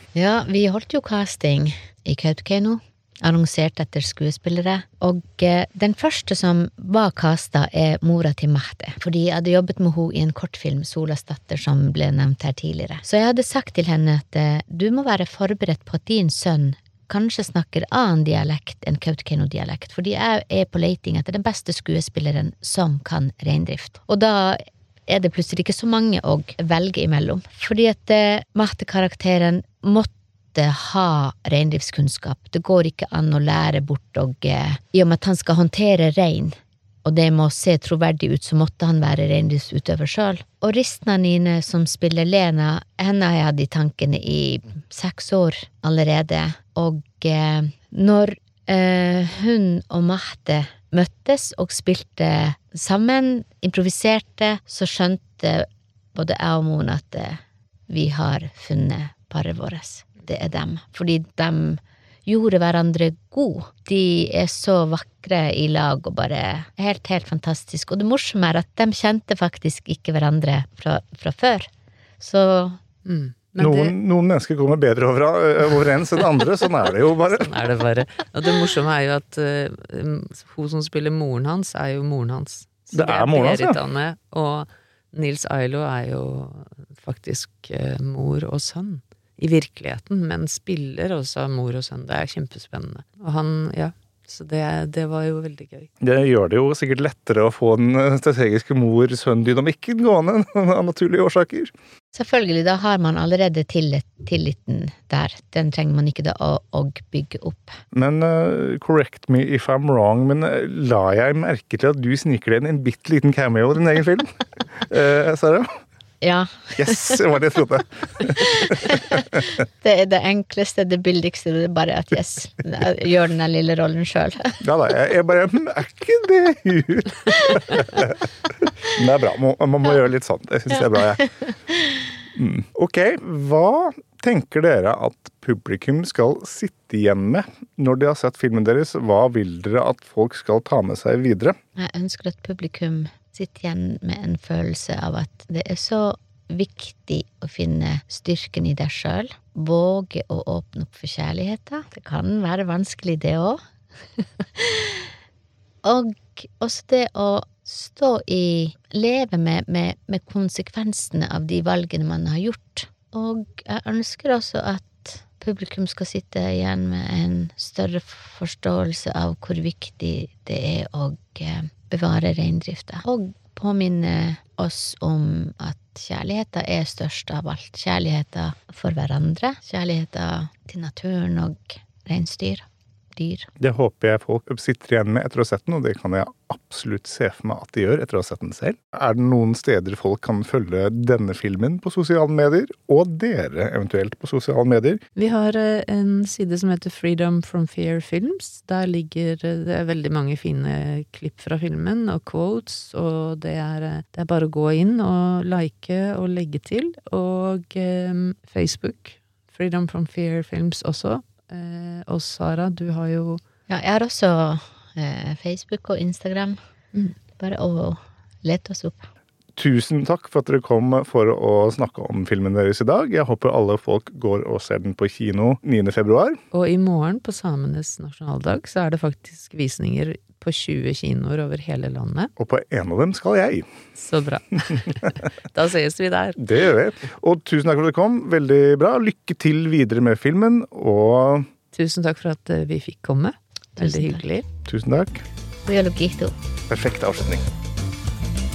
Ja, vi holdt jo casting i Kautokeino. Annonsert etter skuespillere. Og eh, den første som var casta, er mora til Mahte. Fordi jeg hadde jobbet med henne i en kortfilm, 'Solas datter', som ble nevnt her tidligere. Så jeg hadde sagt til henne at eh, du må være forberedt på at din sønn kanskje snakker annen dialekt enn Kautokeino-dialekt, fordi jeg er på leiting etter den beste skuespilleren som kan reindrift. Og da er det plutselig ikke så mange å velge imellom, fordi at eh, Marte-karakteren måtte ha reindriftskunnskap. Det går ikke an å lære bort og eh, I og med at han skal håndtere rein, og det må se troverdig ut, så måtte han være reindriftsutøver sjøl. Og Ristna Nine, som spiller Lena, henne har jeg hatt i tankene i seks år allerede. Og eh, når eh, hun og Mahte møttes og spilte sammen, improviserte, så skjønte både jeg og moren at eh, vi har funnet paret vårt. Det er dem. Fordi de gjorde hverandre god. De er så vakre i lag og bare helt, helt fantastisk. Og det morsomme er at de kjente faktisk ikke hverandre fra, fra før. Så Mm. Men Noen, det, noen mennesker kommer bedre over, overens enn andre. Sånn er det jo bare. sånn er det bare. Og det morsomme er jo at uh, hun som spiller moren hans, er jo moren hans. Så Det er moren hans, ja. Anne, og Nils Ailo er jo faktisk uh, mor og sønn. I virkeligheten, men spiller også mor og sønn. Det er kjempespennende. Og han, ja. Så det, det var jo veldig gøy. Det gjør det jo sikkert lettere å få den eh, strategiske mor-sønn-dynamikken gående av naturlige årsaker. selvfølgelig, da har man allerede tillit, tilliten der. Den trenger man ikke da å, å bygge opp. Men uh, correct me if I'm wrong, men eh, la jeg merke til at du sniker deg inn en bitte liten cameo i din egen film? uh, Sara? Ja, Yes, det var det jeg trodde. det er det enkleste, det billigste. Det er bare at yes, gjør den lille rollen sjøl. Ja da, jeg, bare "Hm, Er ikke det hun? Men det er bra. Man, man må gjøre litt sånn. Jeg syns det er bra, jeg. Mm. Ok, hva tenker dere at publikum skal sitte igjen med når de har sett filmen deres? Hva vil dere at folk skal ta med seg videre? Jeg ønsker at publikum sitter igjen med en følelse av at det er så viktig å finne styrken i deg sjøl. Våge å åpne opp for kjærligheten. Det kan være vanskelig, det òg. Og også det å stå i Leve med, med, med konsekvensene av de valgene man har gjort. Og jeg ønsker også at publikum skal sitte igjen med en større forståelse av hvor viktig det er å eh, bevare reindrifta. Og påminne oss om at kjærligheten er størst av alt. Kjærligheten for hverandre. Kjærligheten til naturen og reinsdyr. Dyr. Det håper jeg folk sitter igjen med etter å ha sett den, og det kan jeg absolutt se for meg at de gjør etter å ha sett den selv. Er det noen steder folk kan følge denne filmen på sosiale medier, og dere eventuelt på sosiale medier? Vi har eh, en side som heter Freedom from Fear Films. Der ligger eh, det er veldig mange fine klipp fra filmen, og quotes, og det er, eh, det er bare å gå inn og like og legge til. Og eh, Facebook. Freedom from Fear Films også. Eh, og Sara, du har jo Ja, jeg har også eh, Facebook og Instagram. Mm. Bare å lete oss opp. Tusen takk for at dere kom for å snakke om filmen deres i dag. Jeg håper alle folk går og ser den på kino 9. februar. Og i morgen, på samenes nasjonaldag, så er det faktisk visninger på 20 kinoer over hele landet. Og på en av dem skal jeg. Så bra. da ses vi der. Det gjør vi. Og tusen takk for at dere kom. Veldig bra. Lykke til videre med filmen, og Tusen takk for at eh, vi fikk komme. Veldig Tusen hyggelig. tusen takk. Perfekt avslutning.